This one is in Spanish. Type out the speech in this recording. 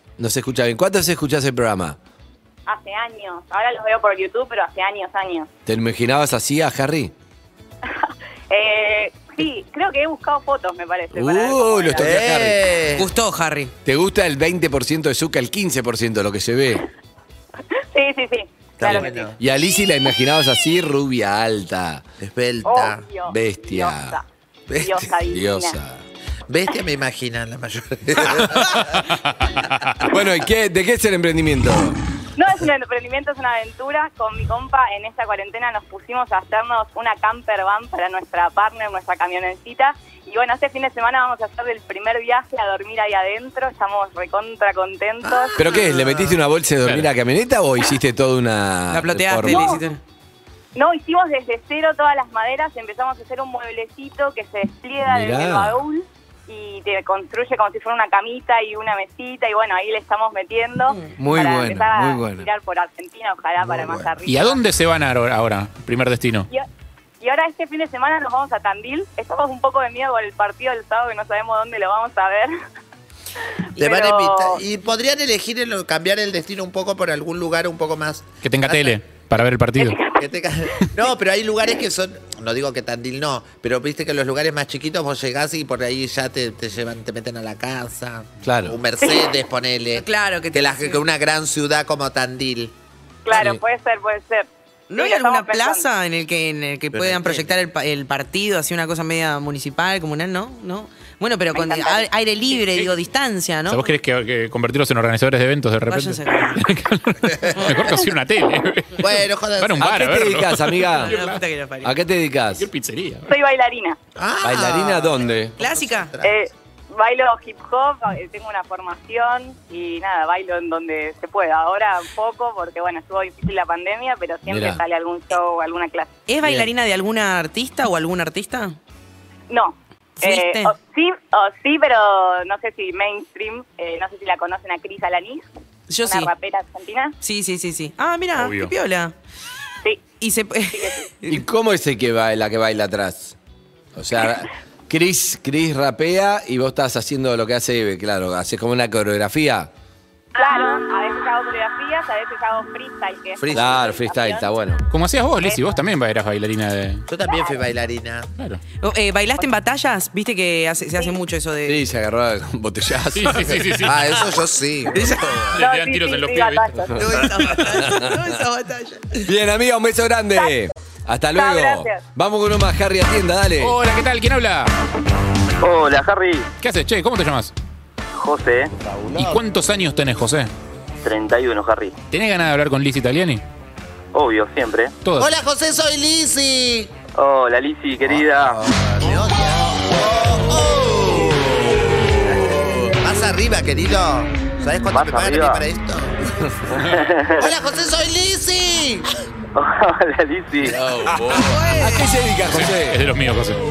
no se escucha bien? ¿Cuántos escuchás el programa? Hace años. Ahora los veo por YouTube, pero hace años, años. ¿Te imaginabas así a Harry? Eh, sí, creo que he buscado fotos, me parece. para ver cómo Uh, lo era. estoy a Harry. Eh, Gustó, Harry. ¿Te gusta el 20% de Zucca, el 15% de lo que se ve? Sí, sí, sí. Claro que sí. bueno. Y a Lizzie la imaginabas así, rubia, alta, Esbelta. Obvio. Bestia. Diosa. Diosa divina. diosa. Bestia me imaginan la mayoría. Bueno, ¿y qué, de qué es el emprendimiento? No es un emprendimiento, es una aventura. Con mi compa en esta cuarentena nos pusimos a hacernos una camper van para nuestra partner, nuestra camioncita. Y bueno, este fin de semana vamos a hacer el primer viaje a dormir ahí adentro. Estamos recontra contentos. ¿Pero qué es? ¿Le metiste una bolsa de dormir a la camioneta o hiciste toda una. La plateaste, reforma? le hiciste. No, hicimos desde cero todas las maderas. Empezamos a hacer un mueblecito que se despliega Mirá. desde el baúl y te construye como si fuera una camita y una mesita. Y bueno, ahí le estamos metiendo. Muy para bueno, empezar a muy bueno. girar por Argentina, ojalá para más bueno. arriba. ¿Y a dónde se van ahora? ahora? Primer destino. Y, a- y ahora este fin de semana nos vamos a Tandil. Estamos un poco de miedo con el partido del sábado que no sabemos dónde lo vamos a ver. Te van a Pero- invitar. Y podrían elegir el- cambiar el destino un poco por algún lugar un poco más. Que tenga tele para ver el partido. que tenga- No, pero hay lugares que son. No digo que Tandil no, pero viste que los lugares más chiquitos vos llegás y por ahí ya te, te llevan, te meten a la casa. Claro. Un Mercedes, ponele. Claro, que Que, te- la- que una gran ciudad como Tandil. Claro, Sí. puede ser, puede ser. ¿No hay Sí, lo estamos alguna pensando. plaza en el que, en el que Pero puedan no proyectar el, pa- el partido, así una cosa media municipal, comunal, no? ¿No? Bueno, pero Me con encantaría. a- aire libre, digo, distancia, O ¿no? sea, ¿Vos querés que, que convertirlos en organizadores de eventos de repente? Váyanse acá. Mejor conseguir una tele. Bueno, joder. Van a un ¿A bar, ¿eh? qué a te verlo. dedicas, amiga? No, la puta que la parió. ¿A qué te dedicas? Qué pizzería. Soy bailarina. Ah. ¿Bailarina dónde? ¿Clásica? Eh, bailo hip hop, eh, tengo una formación y nada, bailo en donde se pueda. Ahora un poco, porque bueno, estuvo difícil la pandemia, pero siempre Mirá. sale algún show o alguna clase. ¿Es bailarina de alguna artista o algún artista? No. Eh, ¿Fuiste? o- sí, o sí, pero no sé si mainstream, eh, no sé si la conocen a Cris Alanis, Yo una sí. rapera argentina. Sí, sí, sí, sí. Ah, mira, Obvio. qué piola. Sí, Y se... ¿Y cómo es el que baila, la que baila atrás? O sea, Chris, Chris rapea y vos estás haciendo lo que hace Eve, claro, haces como una coreografía. claro, a veces hago hago coreografías, a veces hago freestyle. Que es Claro, freestyle, está bueno. Como hacías vos, Leslie, vos también eras bailarina de. Yo también fui bailarina. Claro. Oh, eh, ¿Bailaste en batallas? Viste que hace- se hace mucho eso de. Sí, se agarró a botellazo. Sí, sí, sí, sí, sí. Ah, eso yo sí. Le tiran tiros en los pies, ¿viste? Eh. Bien, amiga, un beso grande. Hasta Chao, luego. gracias. Vamos con uno más, Harry, atienda, dale. Hola, ¿qué tal? ¿Quién habla? Hola, Harry. ¿Qué haces, che? ¿Cómo te llamas? José, ¿Y cuántos años tenés, José? 31, Harry. ¿Tenés ganas de hablar con Liz Italiani? Obvio, siempre. Todos. Hola, José, soy Lizzy. Hola, Lizzy, querida. Más arriba, querido. ¿Sabes cuánto Más me pagan a mí arriba. para esto? Ah. Hola, José, soy Lizzy. Hola, Lizzy. Oh, oh, ¿A qué se dedica, José? Es de los míos, José.